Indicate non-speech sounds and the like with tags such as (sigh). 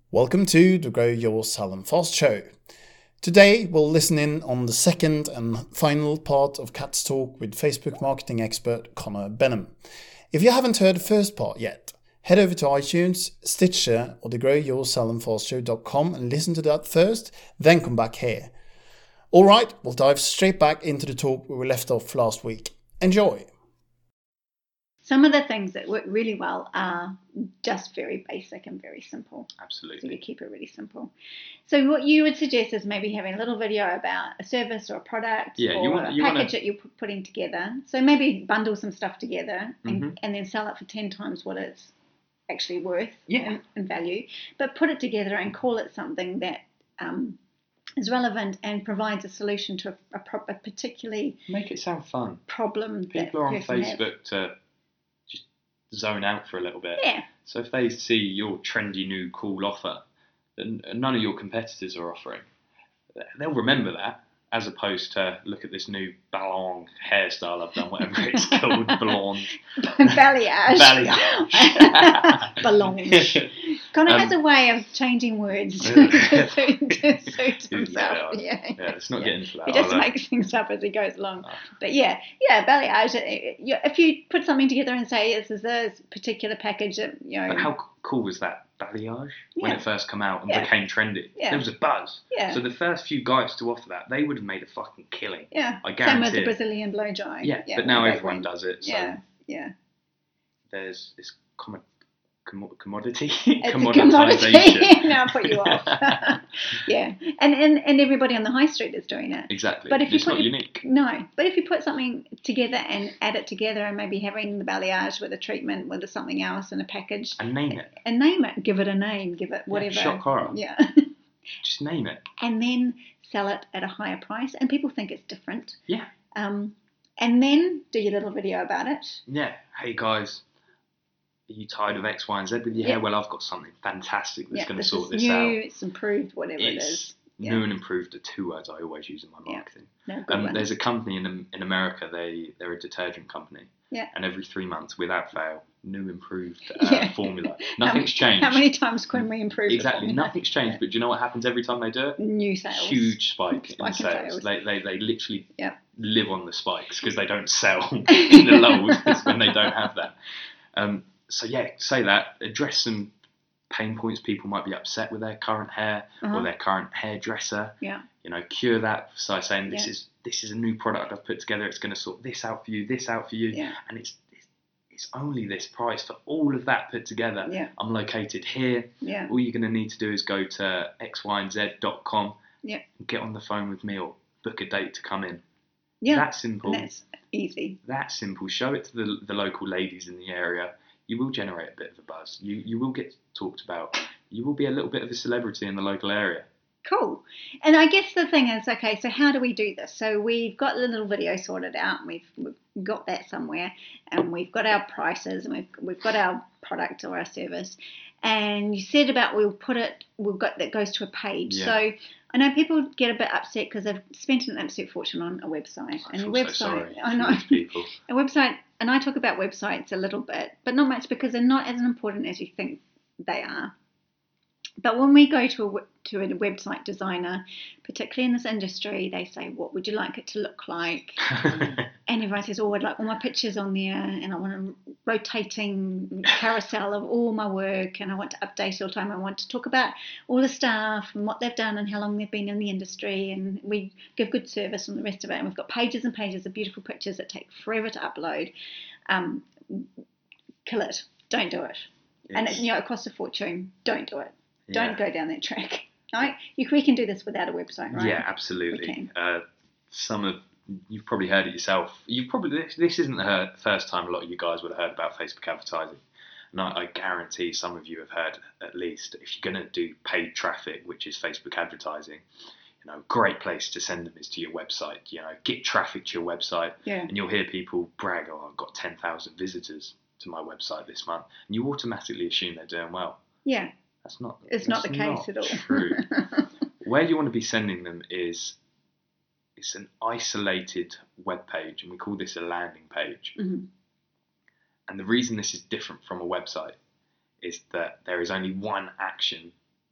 Welcome to the Grow Your Salon Fast Show. Today we'll listen in on the second and final part of Kat's talk with Facebook marketing expert Connor Benham. If you haven't heard the first part yet, head over to iTunes, Stitcher, or thegrowyoursalonfastshow.com and listen to that first, then come back here. All right, we'll dive straight back into the talk we were left off last week. Enjoy. Some of the things that work really well are just very basic and very simple. So you Absolutely. keep it really simple. So what you would suggest is maybe having a little video about a service or a product Yeah, or you want- a you package wanna- that you're pu- putting together. So maybe bundle some stuff together and, Mhm. and then sell it for ten times what it's actually worth Yeah. in, in value. But put it together and call it something that um, is relevant and provides a solution to a, a, pro- a particularly Make it sound fun. problem that People are on person has. Facebook to just zone out for a little bit. Yeah. So if they see your trendy new cool offer that n- none of your competitors are offering, they'll remember that as opposed to look at this new ballon hairstyle I've done, whatever it's called, blonde. (laughs) Balayage. (laughs) Balayage. Balange. Connor Um, has a way of changing words Really? (laughs) to suit, to suit (laughs) Yeah, himself. I- Yeah. (laughs) yeah, let's not Yeah. get into that. He just I'll, uh, makes things up as he goes along. Ah. But yeah, yeah, balayage. uh, you- If you put something together and say this is this particular package that you know, But how c- cool was that balayage when Yeah. it first came out and Yeah. became trendy? Yeah. There was a buzz. Yeah. So the first few guys to offer that, they would have made a fucking killing. yeah, same I with guarantee the it. Brazilian blow dry. Yeah, but now like everyone when- does it. So Yeah, yeah. there's this commo- commo- commodity. It's a commodity. (laughs) commoditization. now I put you off. (laughs) yeah, and, and and everybody on the high street is doing it. exactly. But if you it's put not your- unique. No, but if you put something together and add it together and maybe having the balayage with a treatment with something else in a package And name it. and name it, give it a name, give it whatever. shock horror. Yeah. (laughs) Just name it. and then sell it at a higher price and people think it's different. Yeah. Um, and then do your little video about it. Yeah. Hey guys, are you tired of X, Y, and Z with your Yeah. hair? Well, I've got something fantastic that's yeah, going to this sort is this new, out. it's improved, whatever it It's is. yeah. new and improved are two words I always use in my Yeah. marketing. No good Um, one. there's a company in in America. They they're a detergent company. Yeah. And every three months, without fail, new improved uh, Yeah. (laughs) formula. How Nothing's many- changed. Um, (laughs) How many times can we improve? the exactly. formula? Nothing's changed. But do you know what happens every time they do it? New sales. Huge spike, Spike in in sales. sales. They, they they literally Yeah. live on the spikes because they don't (laughs) sell in the lows it's when they don't have that. Um, so yeah, say that. Address some pain points people might be upset with their current hair Uh-huh. or their current hairdresser Yeah. you know, cure that by saying this Yeah. is this is a new product I've put together. It's going to sort this out for you, this out for you, Yeah. and it's it's- it's only this price for all of that put together. Yeah. I'm located here. Yeah. All you're going to need to do is go to xyandz.com. Yeah. Get on the phone with me or book a date to come in. Yeah. That simple. and that's easy. that simple. Show it to the, the local ladies in the area. You will generate a bit of a buzz. You you will get talked about. You will be a little bit of a celebrity in the local area. Cool. And I guess the thing is, okay, so how do we do this? So we've got the little video sorted out, and we've, we've got that somewhere, and we've got our prices, and we've, we've got our product or our service. And you said about we'll put it, we've got that goes to a page. Yeah. So I know people get a bit upset because they've spent an absolute fortune on a website, I and a feel website, so sorry I for know, these (laughs) people. a website, and I talk about websites a little bit, but not much because they're not as important as you think they are. But when we go to a, we- to a website designer, particularly in this industry, they say, What would you like it to look like? And everyone says, Oh, I'd like all my pictures on there, and I want a rotating carousel of all my work, and I want to update all the time. I want to talk about all the staff and what they've done and how long they've been in the industry, and we give good service and the rest of it. And we've got pages and pages of beautiful pictures that take forever to upload. Um, kill it. Don't do it. And it, It's- you know, it costs a fortune. Don't do it. yeah. Don't go down that track. Right? You, we can do this without a website, right? Yeah, absolutely. Okay. Uh, some of you've probably heard it yourself. You probably this, this isn't the her- first time a lot of you guys would have heard about Facebook advertising, and I, I guarantee some of you have heard at least. If you're going to do paid traffic, which is Facebook advertising, you know, great place to send them is to your website. You know, get traffic to your website, Yeah. and you'll hear people brag, "Oh, I've got ten thousand visitors." to my website this month, and you automatically assume they're doing well. Yeah, That's not. it's not the that's case at all. (laughs) True. Where you want to be sending them is it's an isolated web page, and we call this a landing page. Mhm. And the reason this is different from a website is that there is only one action